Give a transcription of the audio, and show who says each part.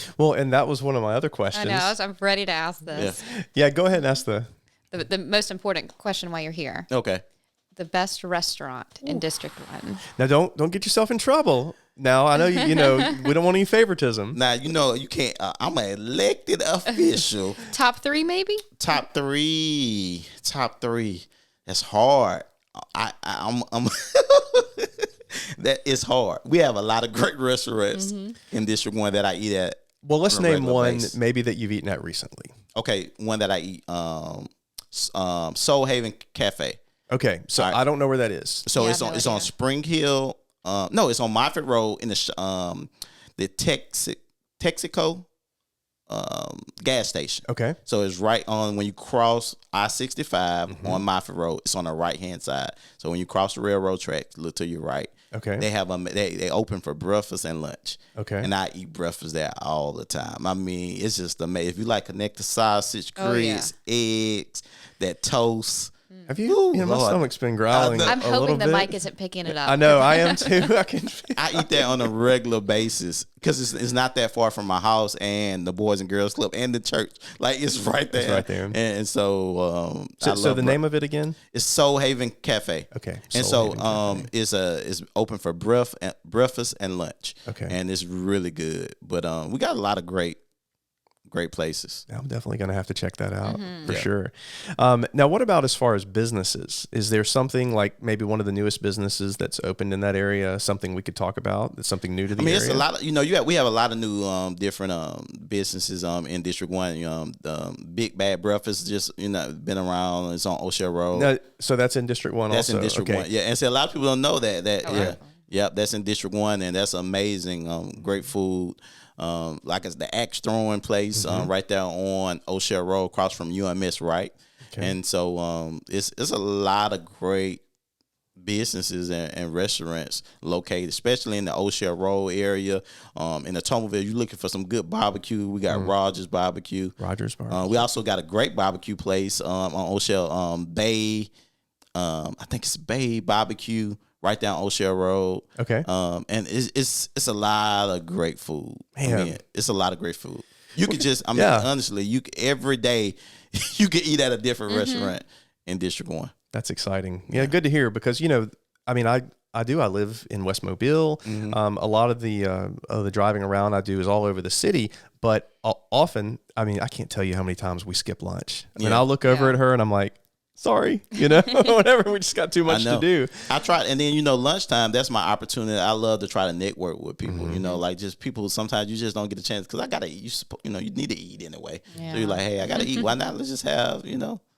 Speaker 1: Well, and that was one of my other
Speaker 2: I
Speaker 1: questions.
Speaker 2: know. I was, I'm ready to ask this.
Speaker 1: Yeah, go ahead and ask the.
Speaker 2: The, the most important question while you're here:
Speaker 3: okay
Speaker 2: the best restaurant in District One.
Speaker 1: Now, don't don't get yourself in trouble. Now, I know you, you know we don't want any favoritism.
Speaker 3: now you know you can't uh, i'm an elected official
Speaker 2: Top three, maybe.
Speaker 3: top three top three that's hard i, I i'm, I'm that is hard we have a lot of great restaurants in district one that i eat at
Speaker 1: Well, let's
Speaker 3: On a
Speaker 1: name
Speaker 3: regular
Speaker 1: one
Speaker 3: basis.
Speaker 1: maybe that you've eaten at recently.
Speaker 3: okay one that i eat um s- um soul haven cafe
Speaker 1: Okay, so
Speaker 3: All right.
Speaker 1: I don't know where that is.
Speaker 3: so
Speaker 2: Yeah,
Speaker 3: it's
Speaker 2: I
Speaker 3: on
Speaker 2: know
Speaker 3: it's
Speaker 2: it,
Speaker 3: on
Speaker 2: yeah.
Speaker 3: spring hill um no it's on moffett road in the sh- um the texas texaco um gas station
Speaker 1: Okay,
Speaker 3: So it's right on when you cross I 65
Speaker 1: Mm-hmm.
Speaker 3: on Moffett Road. It's on the right hand side. So when you cross the railroad track, look to your right.
Speaker 1: okay,
Speaker 3: They have um they they open for breakfast and lunch.
Speaker 1: okay.
Speaker 3: And I eat breakfast there all the time. I mean, it's just amazing. If you like connected sausage,
Speaker 2: Oh, yeah.
Speaker 3: grits, eggs, that toast.
Speaker 1: Have you? you know, my
Speaker 3: Lord. Uh,
Speaker 1: stomic's been growling.
Speaker 3: know.
Speaker 1: a
Speaker 2: I'm
Speaker 1: little
Speaker 2: hoping the
Speaker 1: bit.
Speaker 2: mic isn't picking it up.
Speaker 1: I know I am too. I can.
Speaker 3: I eat that on a regular basis because it's, it's not that far from my house and the Boys and Girls Club and the church. Like it's right there.
Speaker 1: right there.
Speaker 3: And, and so, um, I
Speaker 1: So, so
Speaker 3: love
Speaker 1: the
Speaker 3: bre-
Speaker 1: name of it again?
Speaker 3: It's Soul Haven Cafe.
Speaker 1: Okay,
Speaker 3: And
Speaker 1: Soul
Speaker 3: so um it's a it's open for breath and breakfast and lunch.
Speaker 1: Okay.
Speaker 3: And it's really good. But um we got a lot of great great places.
Speaker 1: I'm definitely going to have to check that out for sure. Um, now, what about as far as businesses? Is there something like maybe one of the newest businesses that's opened in that area? Something we could talk about? That's something new to the
Speaker 3: I mean,
Speaker 1: area.
Speaker 3: it's a lot of you know. You have, we have a lot of new um, different um, businesses um, in District One. Um, the, um, Big Bad Breakfast just you know been around. It's on O'Shea Road.
Speaker 1: No, so that's in District One.
Speaker 3: that's
Speaker 1: also.
Speaker 3: in District
Speaker 1: okay.
Speaker 3: One. Yeah, and so a lot of people don't know that. That
Speaker 2: Oh,
Speaker 3: yeah,
Speaker 2: wow.
Speaker 3: yep. That's in District One, and that's amazing. Um, great food. Um, like it's the axe throwing place um,
Speaker 1: Mm-hmm.
Speaker 3: right there on O'Shea Road, across from UMS, right. And so um, it's it's a lot of great businesses and, and restaurants located, especially in the O'Shea Road area, um, in the Tomoville. You're looking for some good barbecue. We got
Speaker 1: Mm-hmm.
Speaker 3: Rogers Barbecue.
Speaker 1: Rogers Bar.
Speaker 3: Uh, we also got a great barbecue place um, on O'Shea um, Bay. Um, I think it's Bay Barbecue right down O'Shea Road.
Speaker 1: okay.
Speaker 3: Um, and it's, it's it's a lot of great food. I
Speaker 1: Man.
Speaker 3: mean, it's a lot of great food. You could just, I mean,
Speaker 1: Yeah.
Speaker 3: honestly, you c- every day you could eat at a different restaurant in District One.
Speaker 1: That's exciting. Yeah, good to hear because you know, I mean, I I do. I live in West Mobile.
Speaker 3: Mm-hmm.
Speaker 1: Um, a lot of the uh, of the driving around I do is all over the city, but o- often, I mean, I can't tell you how many times we skip lunch. I mean,
Speaker 3: Yeah.
Speaker 1: I'll look over
Speaker 2: Yeah.
Speaker 1: at her and I'm like, sorry, you know, whatever. We just got too much to
Speaker 3: know.
Speaker 1: do.
Speaker 3: I try, and then you know, lunchtime. That's my opportunity. I love to try to network with people. You know, like just people. Sometimes you just don't get a chance because I gotta. eat. You suppo- you know, you need to eat anyway. So
Speaker 2: Yeah.
Speaker 3: you're like, hey, I gotta eat. Why not? Let's just have you know,